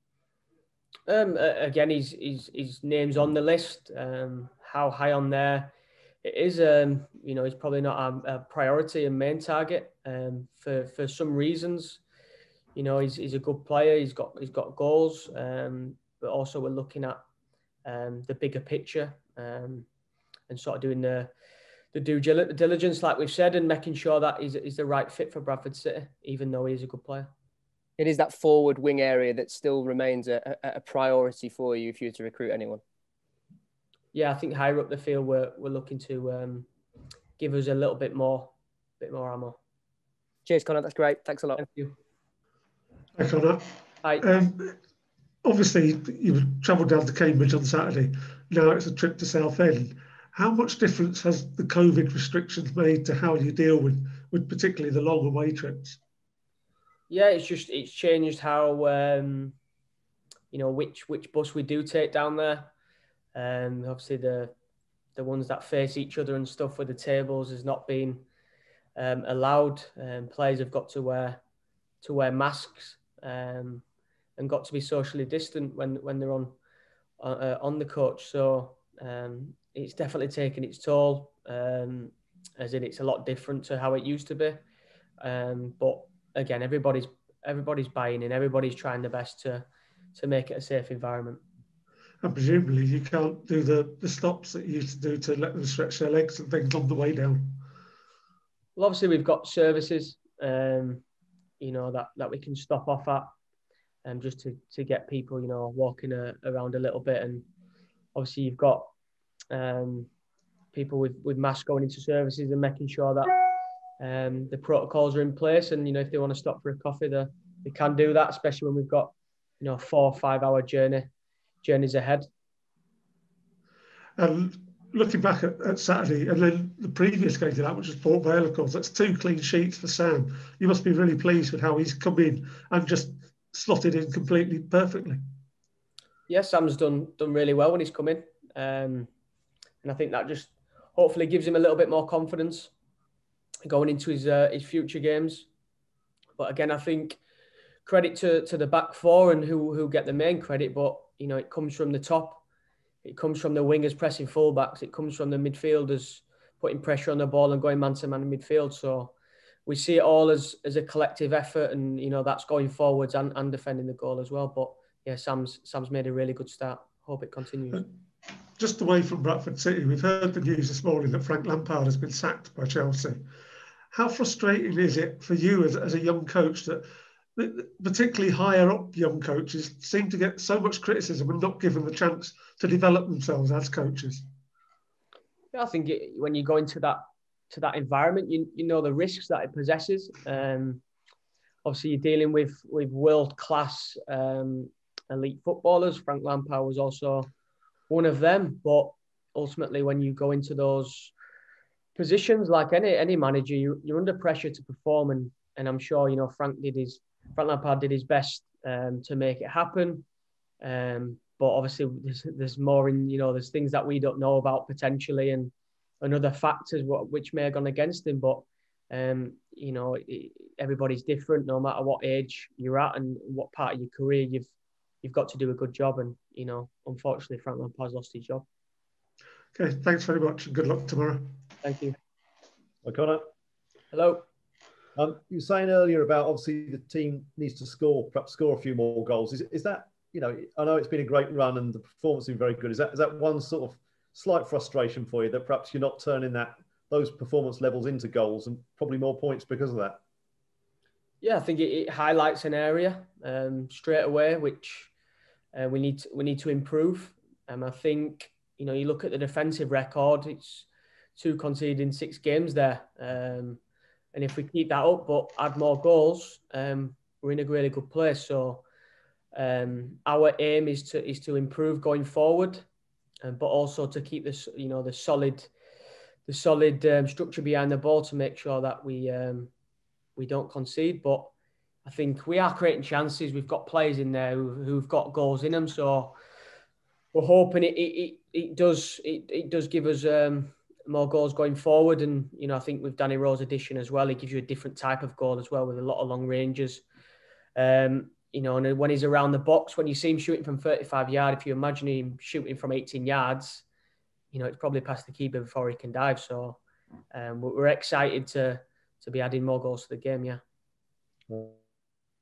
Um, again, his, his, his name's on the list. Um, how high on there? It is, um, you know, he's probably not a, a priority and main target um, for, for some reasons. You know, he's, he's a good player. He's got he's got goals, um, but also we're looking at um, the bigger picture um, and sort of doing the the due diligence, like we've said, and making sure that he's, he's the right fit for Bradford City, even though he's a good player. It is that forward wing area that still remains a, a, a priority for you if you were to recruit anyone. Yeah, I think higher up the field, we're we're looking to um, give us a little bit more, bit more ammo. Cheers, Conor. That's great. Thanks a lot. Thank you. Hi, Conor. Hi. Um, obviously, you travelled down to Cambridge on Saturday. Now it's a trip to Southend. How much difference has the COVID restrictions made to how you deal with, with particularly the long away trips? Yeah, it's just it's changed how um, you know which which bus we do take down there. Um, obviously the the ones that face each other and stuff with the tables has not been um, allowed. Um, players have got to wear to wear masks um, and got to be socially distant when when they're on uh, on the coach. So Um, it's definitely taken its toll, um, as in it's a lot different to how it used to be. Um, but again, everybody's everybody's buying in, everybody's trying the best to to make it a safe environment. And presumably, you can't do the, the stops that you used to do to let them stretch their legs and things on the way down. Well, obviously, we've got services, um, you know, that, that we can stop off at, um, just to, to get people, you know, walking a, around a little bit. And obviously, you've got um, people with, with masks going into services and making sure that um, the protocols are in place. And, you know, if they want to stop for a coffee, they, they can do that, especially when we've got, you know, four or five hour journey journeys ahead. And looking back at, at, Saturday and then the previous game to that, which was Port Vale, of course, that's two clean sheets for Sam. You must be really pleased with how he's come in and just slotted in completely perfectly. Yeah, Sam's done done really well when he's come in, um, and I think that just hopefully gives him a little bit more confidence going into his uh, his future games. But again, I think credit to, to the back four and who who get the main credit, but you know, it comes from the top. It comes from the wingers pressing fullbacks. It comes from the midfielders putting pressure on the ball and going man to man in midfield. So we see it all as as a collective effort, and you know that's going forwards and, and defending the goal as well. But yeah, Sam's Sam's made a really good start. Hope it continues. Uh, just away from Bradford City, we've heard the news this morning that Frank Lampard has been sacked by Chelsea. How frustrating is it for you as, as a young coach that particularly higher up young coaches seem to get so much criticism and not given the chance to develop themselves as coaches. Yeah, I think it, when you go into that to that environment, you you know the risks that it possesses. Um, obviously, you're dealing with with world class um, elite footballers. Frank Lampard was also one of them, but ultimately, when you go into those positions, like any any manager, you, you're under pressure to perform, and and I'm sure you know Frank did his Frank Lampard did his best um, to make it happen. Um, but obviously, there's, there's, more in, you know, there's things that we don't know about potentially and, and other factors what, which may have gone against him. But, um, you know, everybody's different no matter what age you're at and what part of your career you've you've got to do a good job. And, you know, unfortunately, Frank Lampard's lost his job. Okay, thanks very much good luck tomorrow. Thank you. O'Connor. Hello. Um, you were saying earlier about obviously the team needs to score, perhaps score a few more goals. Is, is that, you know, I know it's been a great run and the performance has been very good. Is that is that one sort of slight frustration for you that perhaps you're not turning that those performance levels into goals and probably more points because of that? Yeah, I think it, it highlights an area um, straight away which uh, we need to, we need to improve. And um, I think you know you look at the defensive record; it's two conceded in six games there. Um, and if we keep that up, but add more goals, um, we're in a really good place. So um, our aim is to is to improve going forward, um, but also to keep this, you know, the solid, the solid um, structure behind the ball to make sure that we um, we don't concede. But I think we are creating chances. We've got players in there who, who've got goals in them. So we're hoping it it, it, it does it, it does give us um, more goals going forward. And, you know, I think with Danny Rowe's addition as well, he gives you a different type of goal as well with a lot of long ranges. Um, you know, and when he's around the box, when you see him shooting from 35 yards, if you imagine him shooting from 18 yards, you know, it's probably past the keeper before he can dive. So um, we're excited to to be adding more goals to the game, yeah.